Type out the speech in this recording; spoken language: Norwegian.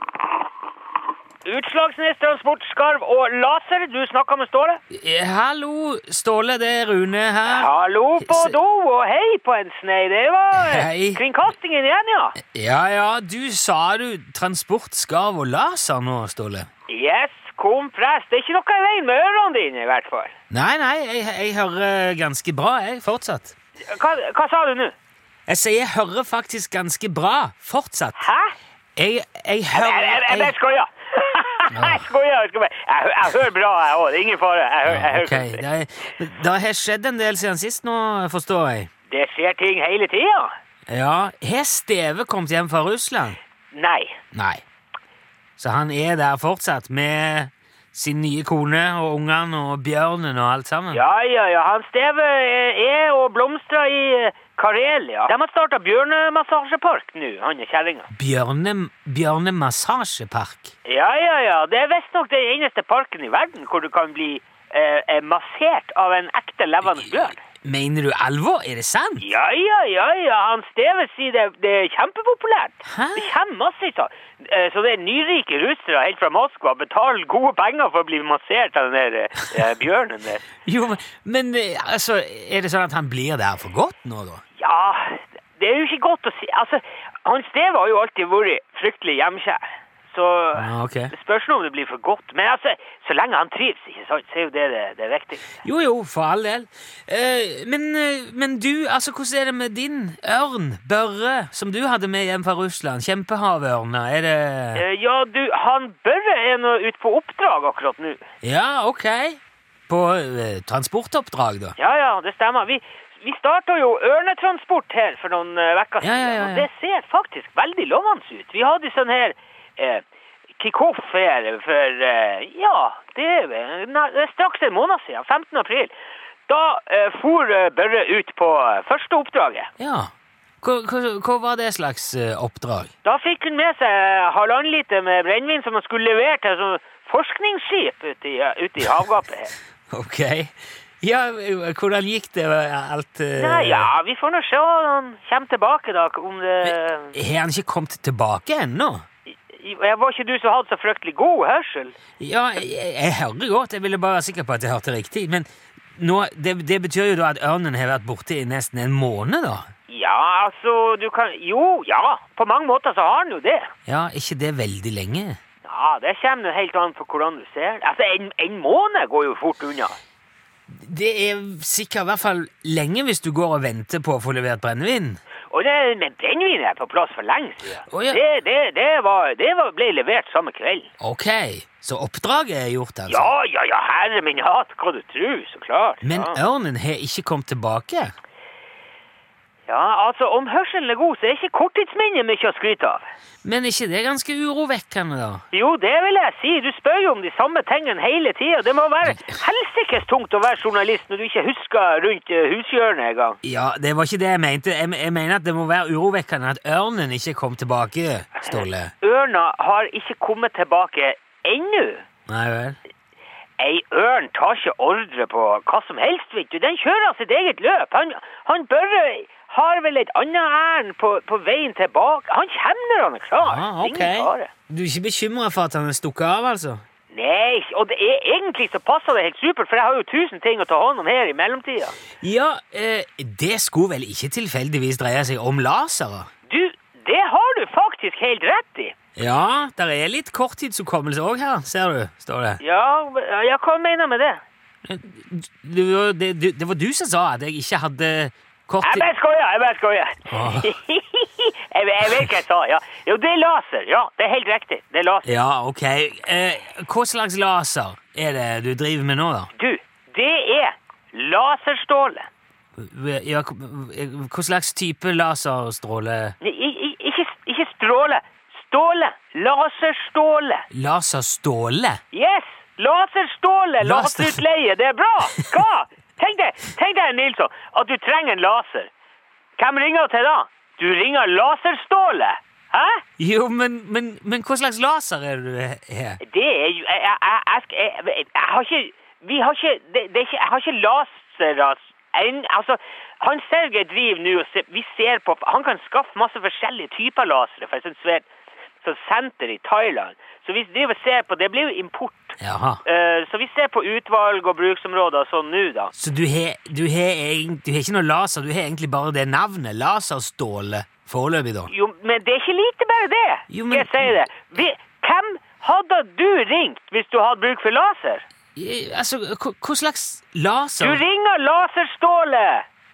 Utslagsnes transportskarv og laser, du snakker med Ståle. Eh, Hallo, Ståle, det er Rune her. Hallo på Se- do, og hei på en snei. Det var eh, Hei. kringkastingen igjen, ja. Ja, ja, du sa du transport, skarv og laser nå, Ståle. Yes, kompress. Det er ikke noe i veien med ørene dine, i hvert fall. Nei, nei, jeg, jeg hører eh, ganske bra, jeg, fortsatt. Hva, hva sa du nå? Jeg sier jeg hører faktisk ganske bra, fortsatt. Hæ? Jeg, jeg Jeg, jeg, hører jeg, jeg jeg, skoia. Jeg skoia. Jeg, skoia. jeg, hø- jeg hører bra, jeg òg. Det er ingen fare. Jeg, hø- jeg, hører Ok, det, er- det har skjedd en del siden sist nå, forstår jeg. det skjer ting hele tida. Ja, har Steve kommet hjem fra Russland? Nei. Nei. Så han er der fortsatt med sin nye kone og ungene og bjørnen og alt sammen? Ja, ja, ja. Han Steve eh, er og blomstrer i eh, Karelia. De har starta bjørnemassasjepark nå, han er kjerringa. Bjørne, bjørnemassasjepark. Ja, ja, ja. Det er visstnok den eneste parken i verden hvor du kan bli eh, eh, massert av en ekte levende bjørn. Mener du alvor? Er det sant? Ja, ja, ja, ja. Han Steve sier det, det er kjempepopulært. Hæ? Det kommer masse av. Eh, så det er nyrike russere helt fra Moskva betaler gode penger for å bli massert av den der eh, bjørnen der. Jo, men- men eh, altså, er det sånn at han blir der for godt nå, da? Ja, det er jo ikke godt å si. Altså, han Steve har jo alltid vært fryktelig hjemskjær. Så Ja, ok. det spørs nå om det blir for godt. Men altså, så lenge han trives, ikke sant, så er jo det det, det viktigste. Jo, jo, for all del. Eh, men, eh, men du, altså, hvordan er det med din ørn, Børre, som du hadde med hjem fra Russland? Kjempehavørna, er det Eh, Ja, du, han Børre er nå ute på oppdrag akkurat nå. Ja, ok. På eh, transportoppdrag, da? Ja, ja, det stemmer. Vi, vi starta jo ørnetransport her for noen eh, uker Ja, siden, ja, ja, ja. og det ser faktisk veldig lovende ut. Vi hadde sånn her eh, kickoff her for eh, Ja, det er, vel- nei, det er straks en måned siden. 15. april. Da eh, for eh, Børre ut på eh, første oppdraget. Ja. Hva, hva, hva var det slags eh, oppdrag? Da fikk hun med seg eh, halvannen liter med brennevin som han skulle levere til et sånt forskningsskip ute i, eh, ute i havgapet her. Ok. Ja, eh, hvordan gikk det? eh, Alt eh, Nei, ja, vi får nå se når han kommer tilbake, da. Om det Har han ikke kommet tilbake ennå? Jeg Var ikke du som hadde så fryktelig god hørsel? Ja, jeg, jeg hører godt. Jeg ville bare være sikker på at jeg hørte riktig. Men nå, det, det betyr jo da at ørnen har vært borte i nesten en måned, da. Ja, altså, du kan Jo, ja. På mange måter så har han jo det. Ja, er ikke det veldig lenge? Ja, Det kommer nå helt an på hvordan du ser det. Altså, en, en måned går jo fort unna. Det er sikkert i hvert fall lenge hvis du går og venter på å få levert brennevin. Og det med brennevinet er på plass for lenge siden. Å, ja. Det, det, det, var, det var, ble levert samme kveld. Ok, så oppdraget er gjort, altså. Ja, ja, ja, herre min hatt, hva du tror, så klart. Men ja. ørnen har ikke kommet tilbake? ja, altså, om hørselen er god, så er ikke korttidsminnet mye å skryte av. Men er ikke det ganske urovekkende, da? Jo, det vil jeg si. Du spør jo om de samme tingene hele tida. Det må være helsikes tungt å være journalist når du ikke husker rundt eh, hushjørnet engang. Ja, det var ikke det jeg mente. Jeg, jeg mener at det må være urovekkende at ørnen ikke kom tilbake, Ståle. Ørna har ikke kommet tilbake ennå. Nei vel? Ei ørn tar ikke ordre på hva som helst, vet du. Den kjører sitt eget løp. Han, han Børre har vel et annet ærend på, på veien tilbake. Han kommer når han er klar. Ah, Det er ok. Ingen fare. Du er ikke bekymra for at han er stukket av, altså? Nei, og det er egentlig så passer det helt supert, for jeg har jo tusen ting å ta hånd om her i mellomtida. Ja, eh, det skulle vel ikke tilfeldigvis dreie seg om lasere? Du, det har du faktisk helt rett i. Ja, der er litt korttidshukommelse òg her, ser du, står det. Ja, ja hva mener du med det? Det var, det, det, det var du som sa at jeg ikke hadde Jeg korttid... bare skoja, jeg bare skoja. Åh. jeg, jeg vet hva jeg sa, ja. Jo, det er laser. Ja, det er helt riktig. Det er laser. Ja, ok. Eh, hva slags laser er det du driver med nå, da? Du, det er laserstråle. Ja, hva hva slags type laserstråle I, i, ikke, ikke stråle. Ståle. Laserståle. Laserståle? Yes! Laserståle, Laser- laserutleie. Det er bra! Hva? Tenk deg, tenk deg Nilsson, at du trenger en laser. Hvem ringer til da? Du ringer laserståle. Hæ? Jo, men, men, men hva slags laser er det du har? Det er jo Jeg, jeg, jeg, jeg, skal- jeg, jeg har ikke Vi har ikke det, det er ikke Jeg har ikke laser, altså. En, altså Han Sergej driver nå og se- vi ser på Han kan skaffe masse forskjellige typer lasere fra et sånt svært sånt senter i Thailand. Så vi driver og ser på Det blir jo import. Jaha. Eh, så vi ser på utvalg og bruksområder og sånn nå, da. Så du har, du, har, egent- du har ikke noe laser, du har egentlig bare det navnet, Laserståle, foreløpig, da? Jo, men det er ikke lite bare det. Jo, skal men- Jeg sier det. Vi, hvem hadde du ringt hvis du hadde bruk for laser? I- Altså, hva hva slags Du laser? ringer Laserståle!